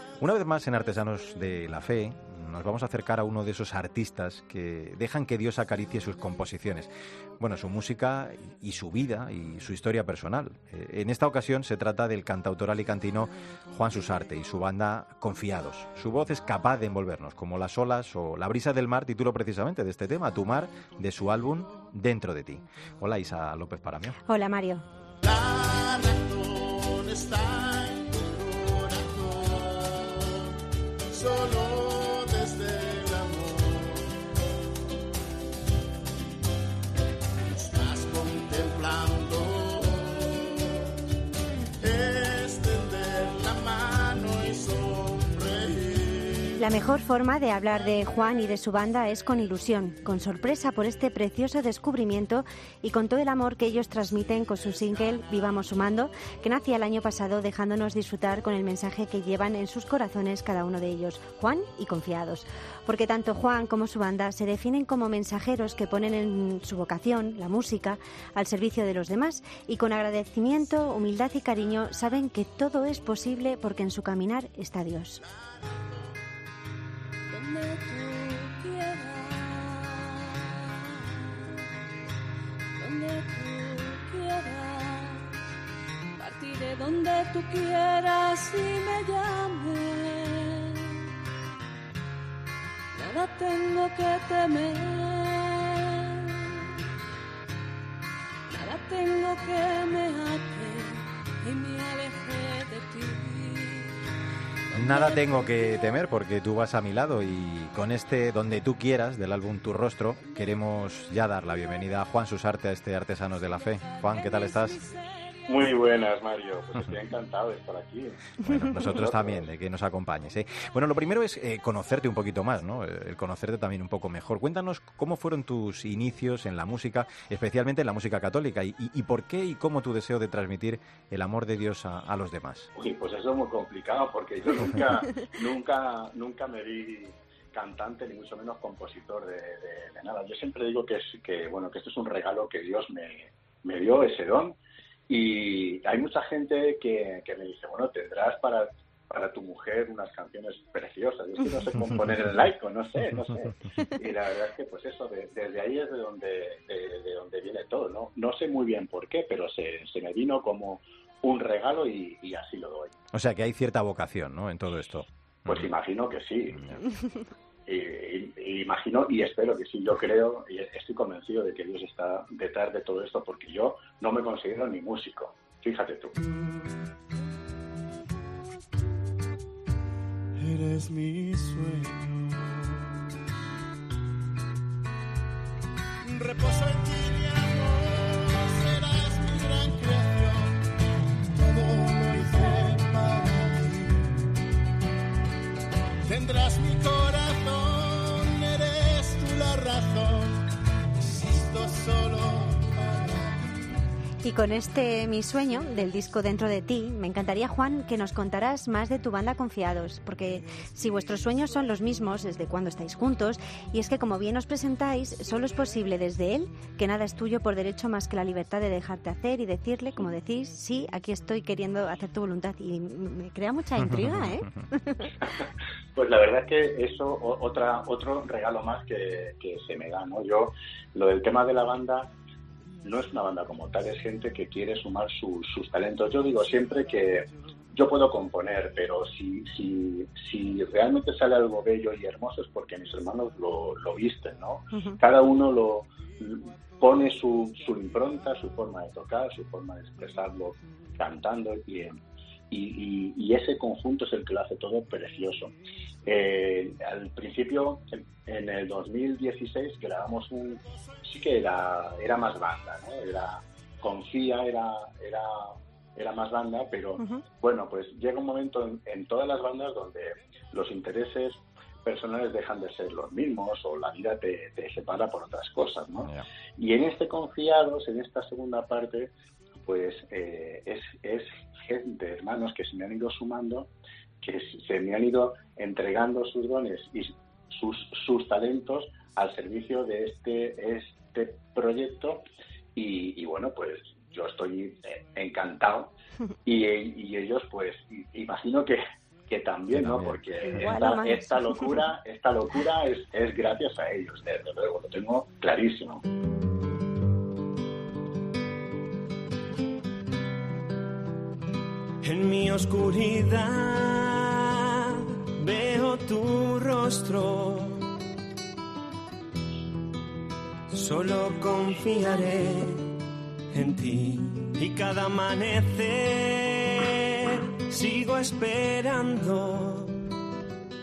Una vez más en Artesanos de la Fe nos vamos a acercar a uno de esos artistas que dejan que Dios acaricie sus composiciones. Bueno, su música y su vida y su historia personal. Eh, en esta ocasión se trata del cantautor alicantino Juan Susarte y su banda Confiados. Su voz es capaz de envolvernos, como las olas o la brisa del mar, título precisamente de este tema, Tu mar, de su álbum Dentro de ti. Hola Isa López Paramio. Hola Mario. Solo La mejor forma de hablar de Juan y de su banda es con ilusión, con sorpresa por este precioso descubrimiento y con todo el amor que ellos transmiten con su single Vivamos Sumando, que nacía el año pasado dejándonos disfrutar con el mensaje que llevan en sus corazones cada uno de ellos, Juan y confiados. Porque tanto Juan como su banda se definen como mensajeros que ponen en su vocación, la música, al servicio de los demás y con agradecimiento, humildad y cariño saben que todo es posible porque en su caminar está Dios. Donde tú quieras, donde tú quieras, partiré donde tú quieras y me llames. Nada tengo que temer, nada tengo que me ate y me aleje de ti. Nada tengo que temer porque tú vas a mi lado y con este Donde tú quieras del álbum Tu Rostro queremos ya dar la bienvenida a Juan Susarte a este Artesanos de la Fe. Juan, ¿qué tal estás? Muy buenas, Mario. Pues estoy encantado de estar aquí. Bueno, nosotros también, de que nos acompañes. ¿eh? Bueno, lo primero es eh, conocerte un poquito más, ¿no? El conocerte también un poco mejor. Cuéntanos cómo fueron tus inicios en la música, especialmente en la música católica, y, y- y por qué y cómo tu deseo de transmitir el amor de Dios a, a los demás. Uy, pues eso es muy complicado porque yo nunca, nunca, nunca me vi cantante ni mucho menos compositor de, de- de nada. Yo siempre digo que es que bueno que esto es un regalo que Dios me, me dio ese don y hay mucha gente que, que me dice bueno tendrás para para tu mujer unas canciones preciosas. Yo es que no sé componer el laico, no sé, no sé. Y la verdad es que pues eso, de- desde ahí es de donde, de, de donde viene todo, ¿no? No sé muy bien por qué, pero se, se me vino como un regalo y, y así lo doy. O sea que hay cierta vocación, ¿no? En todo esto. Pues imagino que sí. Y imagino y espero que sí, yo creo y estoy convencido de que Dios está detrás de todo esto porque yo no me considero ni músico, fíjate tú. Eres mi sueño. Reposo en ti, mi amor, serás mi gran creación. Todo lo hice para ti. Tendrás mi corazón, solo para ti. Y con este Mi Sueño del disco Dentro de ti, me encantaría, Juan, que nos contaras más de tu banda Confiados, porque si vuestros sueños son los mismos desde cuando estáis juntos, y es que como bien os presentáis, solo es posible desde él que nada es tuyo por derecho más que la libertad de dejarte hacer y decirle, como decís, sí, aquí estoy queriendo hacer tu voluntad. Y me crea mucha intriga, ¿eh? Pues la verdad es que eso otra otro regalo más que, que se me da, ¿no? Yo lo del tema de la banda no es una banda como tal, es gente que quiere sumar su- sus talentos. Yo digo siempre que yo puedo componer, pero si, si, si realmente sale algo bello y hermoso es porque mis hermanos lo, lo visten, ¿no? Cada uno lo pone su, su impronta, su forma de tocar, su forma de expresarlo cantando y, y, y- y ese conjunto es el que lo hace todo precioso. Eh, al principio, en, en el 2016, grabamos un... Sí que era, era más banda, ¿no? Era, Confía era, era, era más banda, pero bueno, pues llega un momento en, en todas las bandas donde los intereses personales dejan de ser los mismos o la vida te, te separa por otras cosas, ¿no? Y en este Confiados, en esta segunda parte, pues eh, es, es gente, hermanos, que se me han ido sumando, que se me han ido entregando sus dones y sus, sus talentos al servicio de este, este proyecto y, y bueno, pues yo estoy eh, encantado y, y ellos pues imagino que, que también, ¿no? Porque esta, esta locura, esta locura es, es gracias a ellos, desde luego, lo tengo clarísimo. En mi oscuridad veo tu rostro. Solo confiaré en ti y cada amanecer sigo esperando